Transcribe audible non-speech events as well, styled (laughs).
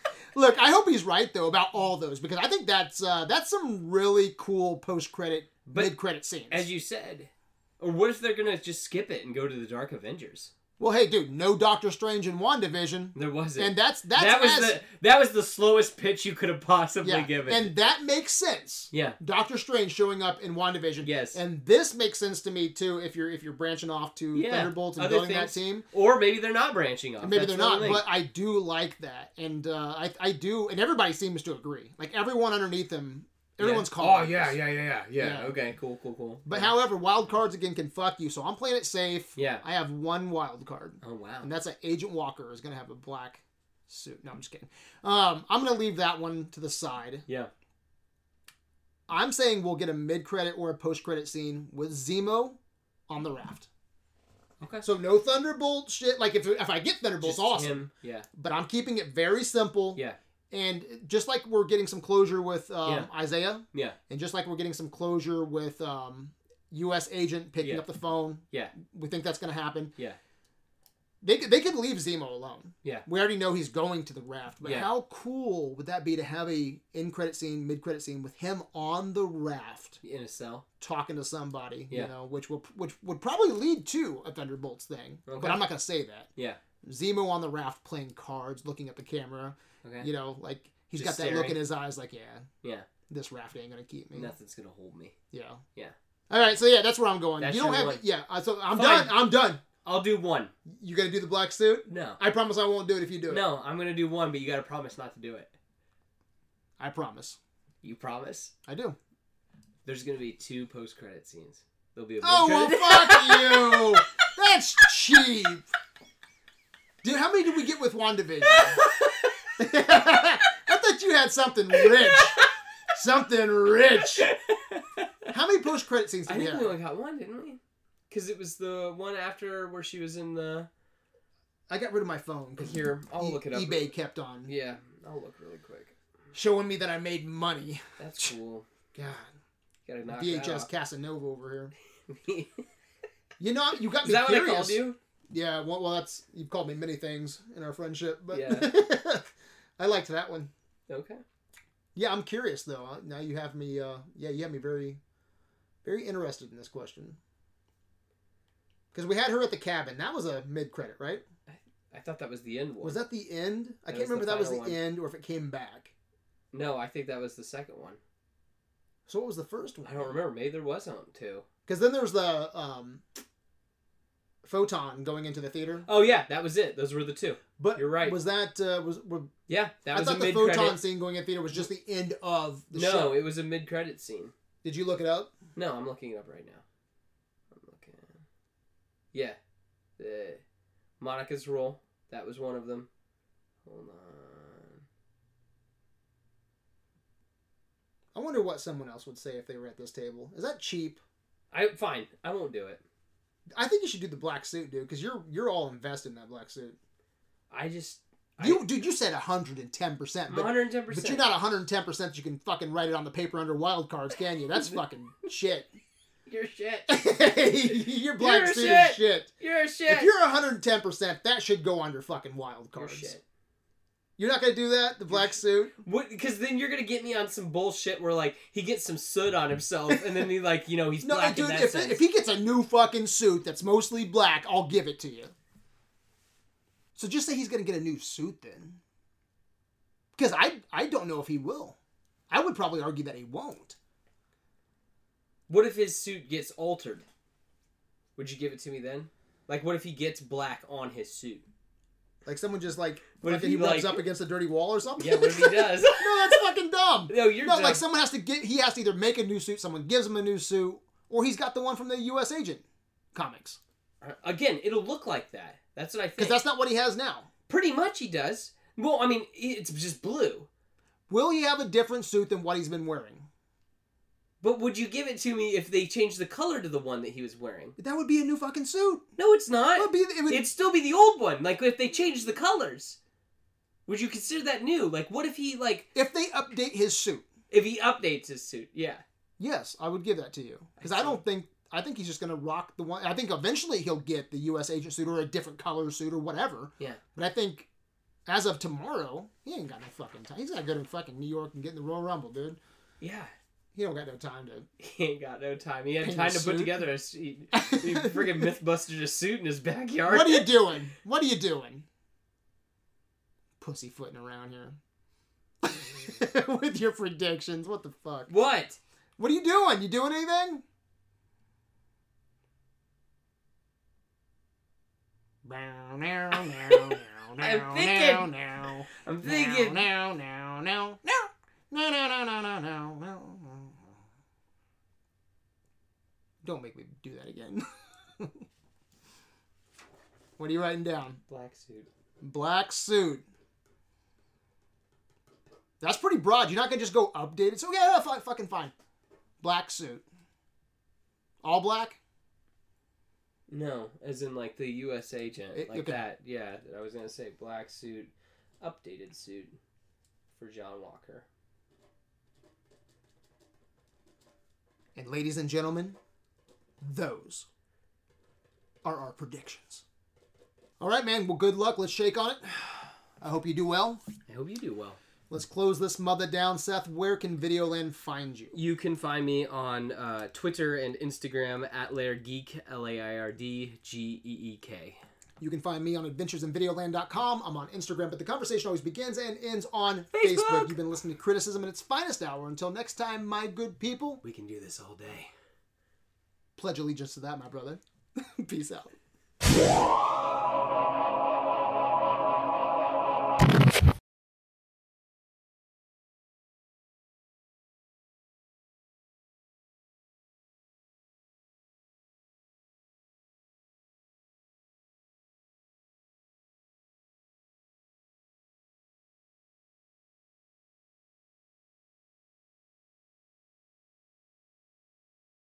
Look, I hope he's right though about all those because I think that's uh, that's some really cool post credit, But- mid credit scenes. As you said, or what if they're gonna just skip it and go to the Dark Avengers? well, hey, dude, no Doctor Strange in WandaVision, There wasn't. and that's that's that was as, the that was the slowest pitch you could have possibly yeah, given. and that makes sense. yeah, Doctor Strange showing up in WandaVision. Yes. and this makes sense to me too. If you're if you're branching off to Yeah, Thunderbolts and other building that things. team, Oh, or maybe they're not branching off. maybe That's they're the other not. thing. But I do like that, and uh, I I do, and everybody seems to agree. Like everyone underneath them, everyone's yeah. calling. Oh yeah, yeah, yeah, yeah, yeah. Yeah. Okay, cool, cool, cool. But however, wild cards again can fuck you. So I'm playing it safe. Yeah. I have one wild card, Oh wow. and that's an Agent Walker is gonna have a black suit. No, I'm just kidding. Um, I'm gonna leave that one to the side. Yeah. I'm saying we'll get a mid credit or a post credit scene with Zemo on the raft. Okay. So no Thunderbolt shit. Like if if I get Thunderbolt's Just awesome, him. Yeah. but I'm keeping it very simple. Yeah. And just like we're getting some closure with um, Yeah. Isaiah, Yeah. and just like we're getting some closure with um, U.S. agent picking Yeah. up the phone, Yeah. we think that's going to happen. Yeah. They could, they could leave Zemo alone. Yeah. We already know he's going to the raft, but Yeah. how cool would that be to have a in credit scene, mid credit scene with him on the raft In a cell. talking to somebody, Yeah. you know, which will which would probably lead to a Thunderbolts thing. Okay. But I'm not going to say that. Yeah. Zemo on the raft playing cards, looking at the camera, Okay. you know, like he's got Just that look staring. in his eyes like, yeah, Yeah. this raft ain't going to keep me. Nothing's gonna hold me. Yeah. Yeah. All right, so yeah, that's where I'm going. That's you don't your have one. yeah, uh, so I'm done. Fine. I'm done. I'll do one. You going to do the black suit? No. I promise I won't do it if you do it. No, I'm gonna do one, but you gotta promise not to do it. I promise. You promise? I do. There's gonna be two post credit scenes. There'll be a Oh well, mid-credit- fuck you. That's cheap, dude. How many did we get with Wandavision? (laughs) I thought you had something rich, something rich. How many post credit scenes (laughs) I did we think we have? only got one, didn't we? Because it was the one after where she was in the. I got rid of my phone. 'cause Here, I'll e- look it up. eBay kept on Yeah, Mm, I'll look really quick. showing me that I made money. That's cool. God, Gotta knock VHS that Casanova over here. off. (laughs) Is You know, you got me that what I curious. called you? Yeah, well, well, that's you've called me many things in our friendship, but Yeah. (laughs) I liked that one. Okay. Yeah, I'm curious though. Uh, Now you have me. Uh, yeah, you have me very, very interested in this question. Because we had her at the cabin. That was a mid credit, right? I thought that was the end one. Was that the end? I can't That was the remember if that was the final one. end or if it came back. No, I think that was the second one. So what was the first one? I don't remember. Maybe there wasn't two. Because then there was the um, photon going into the theater. Oh yeah, that was it. Those were the two. But you're right. Was that uh, was? Were, Yeah, that I was a thought the mid photon credit. scene going in theater was just the end of the No, show. it was a mid credit scene. Did you look it up? No, I'm looking it up right now. I'm looking. Yeah, the Monica's role. That was one of them. Hold on. I wonder what someone else would say if they were at this table. Is that cheap? I fine. I won't do it. I think you should do the black suit, dude, because you're you're all invested in that black suit. I just I- You, dude, you said 110, percent I'm but 110. but you're not 110. percent You can fucking write it on the paper under wild cards, can you? (laughs) That's fucking shit. (laughs) You're shit. your black You're suit shit. is shit. You're shit. If you're 110, percent that should go under fucking wild You're cards. shit. You're not gonna do that. The black suit. Because then you're gonna get me on some bullshit where like he gets some soot on himself, and then he like you know he's (laughs) No, black dude. in that If, sense. if he gets a new fucking suit that's mostly black, I'll give it to you. So just say he's gonna get a new suit then, because I I don't know if he will. I would probably argue that he won't. What if his suit gets altered? Would you give it to me then? Like, what if he gets black on his suit? Like someone just like What if fucking he, he rubs like- up against a dirty wall or something. Yeah, (laughs) what if he does? no, that's fucking (laughs) dumb. no, you're no, done. like someone has to get. He has to either make a new suit. Someone gives him a new suit, or he's got the one from the U.S. Agent comics again. It'll look like that. That's what I because think. that's not what he has now. Pretty much, he does. Well, I mean, it's just blue. Will he have a different suit than what he's been wearing? But would you give it to me if they changed the color to the one that he was wearing? That would be a new fucking suit. No, it's That not. would be. It would, It'd still be the old one. Like if they changed the colors, would you consider that new? Like, what if he like if they update his suit, if he updates his suit? Yeah. Yes, I would give that to you because I I, see. don't think I think he's just gonna rock the one. I think eventually he'll get the U.S. agent suit or a different color suit or whatever. Yeah. But I think as of tomorrow, he ain't got no fucking time. He's gotta go to fucking New York and get in the Royal Rumble, dude. Yeah. (laughs) He don't got no time to. He ain't got no time. He had Paint time a to put suit. together a (laughs) s- he, he friggin' mythbusted a suit in his backyard. What are you doing? What are you doing? Pussyfooting around here (laughs) with your predictions. What the fuck? (laughs) What? What are you doing? You doing anything? I'm thinking. Now, I'm thinking. Now, now, now, now. No, no, no, no, no, no, no. Don't make me do that again. (laughs) what are you writing down? Black suit. Black suit. That's pretty broad. You're not gonna just go updated. So yeah, yeah fine, fucking fine. Black suit. All black. No, as in like the U.S. agent, It- like okay. that. Yeah, I was gonna say black suit, updated suit for John Walker. And ladies and gentlemen, those are our predictions. All right, man. Well, good luck. Let's shake on it. (sighs) I hope you do well. I hope you do well. Let's close this mother down, Seth. Where can Videoland find you? You can find me on uh, Twitter and Instagram at Laird Geek L A I R D G E E K. You can find me on adventuresinvideoland.com. I'm on Instagram, but the conversation always begins and ends on Facebook. Facebook. You've been listening to Criticism in its finest hour. Until next time, my good people, We can do this all day. pledge allegiance to that, my brother. (laughs) Peace out.